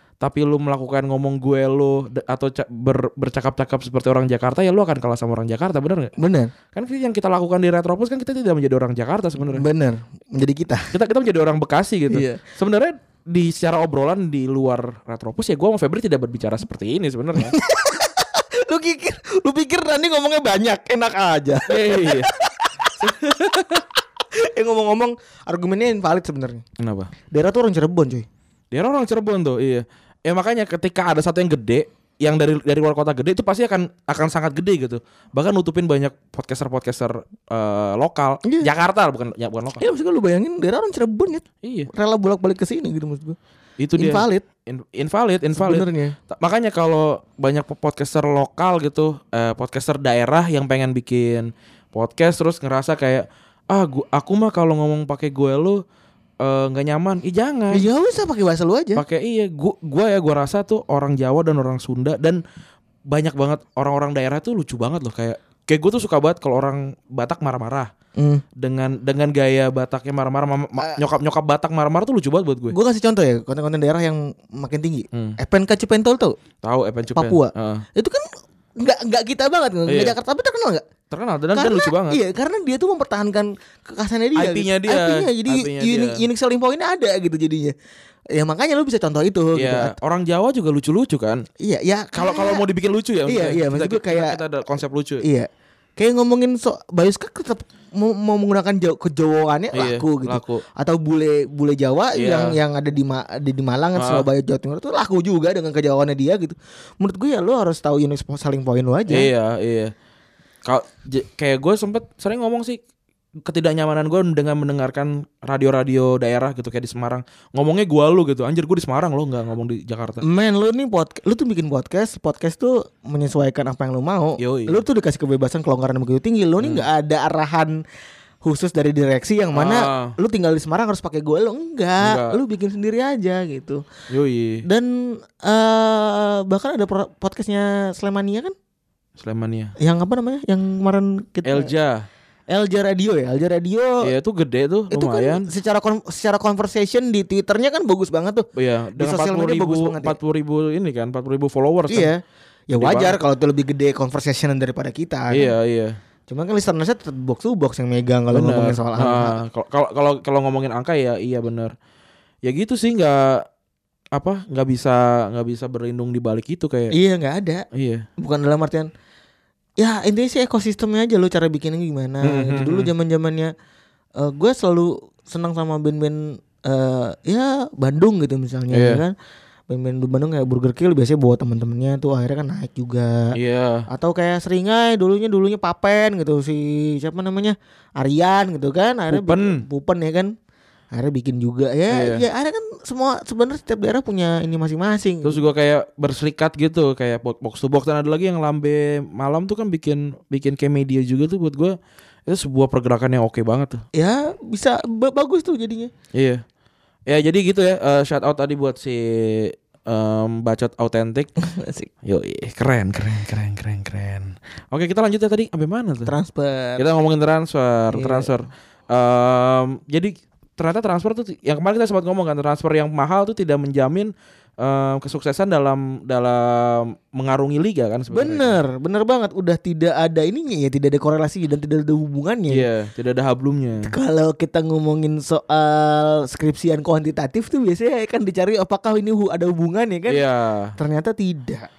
tapi lu melakukan ngomong gue lu de- atau ca- ber- bercakap-cakap seperti orang Jakarta ya lu akan kalah sama orang Jakarta bener nggak Bener. kan yang kita lakukan di Retropus kan kita tidak menjadi orang Jakarta sebenarnya Bener. Menjadi kita. kita kita menjadi orang Bekasi gitu Iya. sebenarnya di secara obrolan di luar Retropus ya gue sama Febri tidak berbicara seperti ini sebenarnya lu pikir lu pikir Rani ngomongnya banyak, enak aja. Hey. eh ngomong-ngomong argumennya invalid sebenarnya. kenapa Daerah tuh orang Cirebon, cuy. Dia orang orang Cirebon tuh, iya. Ya makanya ketika ada satu yang gede, yang dari dari luar kota gede itu pasti akan akan sangat gede gitu. Bahkan nutupin banyak podcaster-podcaster eh, lokal. Iya. Jakarta bukan ya, bukan lokal. Iya, maksud gue lu bayangin daerah orang Cirebon ya Iya. rela bolak-balik ke sini gitu maksud gue. Itu dia. Invalid In- invalid, invalid. sebenarnya. Ta- Makanya kalau banyak po- podcaster lokal gitu, eh, podcaster daerah yang pengen bikin podcast terus ngerasa kayak ah gua, aku mah kalau ngomong pakai gue lu eh, nggak nyaman. Ih jangan. Ya usah pakai bahasa lu aja. pakai iya gua, gua ya gua rasa tuh orang Jawa dan orang Sunda dan banyak banget orang-orang daerah tuh lucu banget loh kayak kayak gue tuh suka banget kalau orang Batak marah-marah Hmm. dengan dengan gaya Bataknya marah-marah ma- ma- Eh. nyokap-nyokap Batak marah-marah tuh lucu banget buat gue. Gue kasih contoh ya konten-konten daerah yang makin tinggi. Hmm. FNK Cipentol tuh Tahu Evan Cupen. Papua. Heeh. itu kan nggak nggak kita banget nggak Iya. Jakarta tapi terkenal nggak terkenal dan, dan lucu banget. iya karena dia tuh mempertahankan kekhasannya dia IP-nya gitu. dia. IP-nya jadi IP-nya unique, dia. unique selling point ada gitu jadinya ya makanya lu bisa contoh itu gitu. Iya, orang Jawa juga lucu-lucu kan. iya ya Kalau kayak- kalau mau dibikin lucu ya. Iya, maksudnya. iya, Kita- maksud gue kita- kayak- kita ada konsep lucu. iya kayak ngomongin so Bayuska tetap mau, mau menggunakan jau, kejawaannya Iya, laku gitu laku. atau bule bule Jawa Iya. yang yang ada di Ma- ada di Malang Ah. Surabaya Jawa Timur itu laku juga dengan kejawaannya dia gitu menurut gue ya lu harus tahu unique Ya? selling point lu aja Iya, iya. Kau j- kayak gue sempet sering ngomong sih ketidaknyamanan gue dengan mendengarkan radio-radio daerah gitu kayak di Semarang ngomongnya gua lu gitu anjir gue di Semarang lo nggak ngomong di Jakarta Men lu nih podcast lu tuh bikin podcast, podcast tuh menyesuaikan apa yang lu mau. Yoi. Hmm. Lu tuh dikasih kebebasan kelonggaran yang begitu tinggi. Lu nih nggak ada arahan khusus dari direksi yang mana Ah. lu tinggal di Semarang harus pakai gue lu enggak. Enggak. Lu bikin sendiri aja gitu. yoi Dan eh bahkan ada pro- podcastnya Slemania kan Slemania yang apa namanya? Yang kemarin kita Elja Elja Radio ya. Elja Radio ya itu gede tuh Iya. itu lumayan kan secara kon- secara conversation di Twitternya kan bagus banget tuh. Iya, Di dengan empat sosial puluh media ribu, bagus banget ya. empat ribu ini kan, empat ribu followers. kan. Iya. Ya Gede wajar banget. kalau itu lebih gede conversation daripada kita. kan. iya, iya. Cuman kan listenersnya tetap box to box yang megang kalau Bener. ngomongin soal angka. Nah, Kalau kalau kalau kalau ngomongin angka ya, iya bener. Ya gitu sih, nggak apa, nggak bisa nggak bisa berlindung di balik itu kayak. Iya nggak ada. Iya, Bukan dalam artian ya intinya sih ekosistemnya aja lo cara bikinnya gimana. Hmm, gitu. hmm, Dulu hmm. zaman zamannya gue selalu senang sama band-band eh, ya Bandung gitu misalnya Iya. ya kan. Band-band Bandung kayak Burger Kill biasanya bawa teman-temannya tuh akhirnya kan naik juga. iya. Atau kayak Seringai dulunya dulunya Papen gitu si siapa namanya Aryan gitu kan. Akhirnya Pupen. Pupen ya kan akhirnya bikin juga ya Iya. ya akhirnya kan semua sebenarnya setiap daerah punya ini masing-masing Terus juga kayak berserikat gitu, kayak bo- box to box dan ada lagi yang lambe malam tuh kan bikin bikin kayak media juga tuh buat gua itu sebuah pergerakan yang oke banget tuh. ya bisa ba- bagus tuh jadinya Iya. Ya jadi gitu ya, eh, shout out tadi buat si em, bacot autentik. Yo, keren, keren, keren, keren, keren. Oke, kita lanjut ya tadi sampai mana tuh? transfer Kita ngomongin transfer, Iya. transfer. Em, jadi ternyata transfer tuh ti- yang kemarin kita sempat ngomong kan transfer yang mahal tuh tidak menjamin em, kesuksesan dalam dalam mengarungi liga kan sebenarnya. bener bener banget udah tidak ada ininya ya tidak ada korelasi dan tidak Iya, ada hubungannya tidak ada hablumnya. kalau kita ngomongin soal skripsian kuantitatif tuh biasanya kan dicari apakah ini hu- ada hubungannya kan Iya, ternyata tidak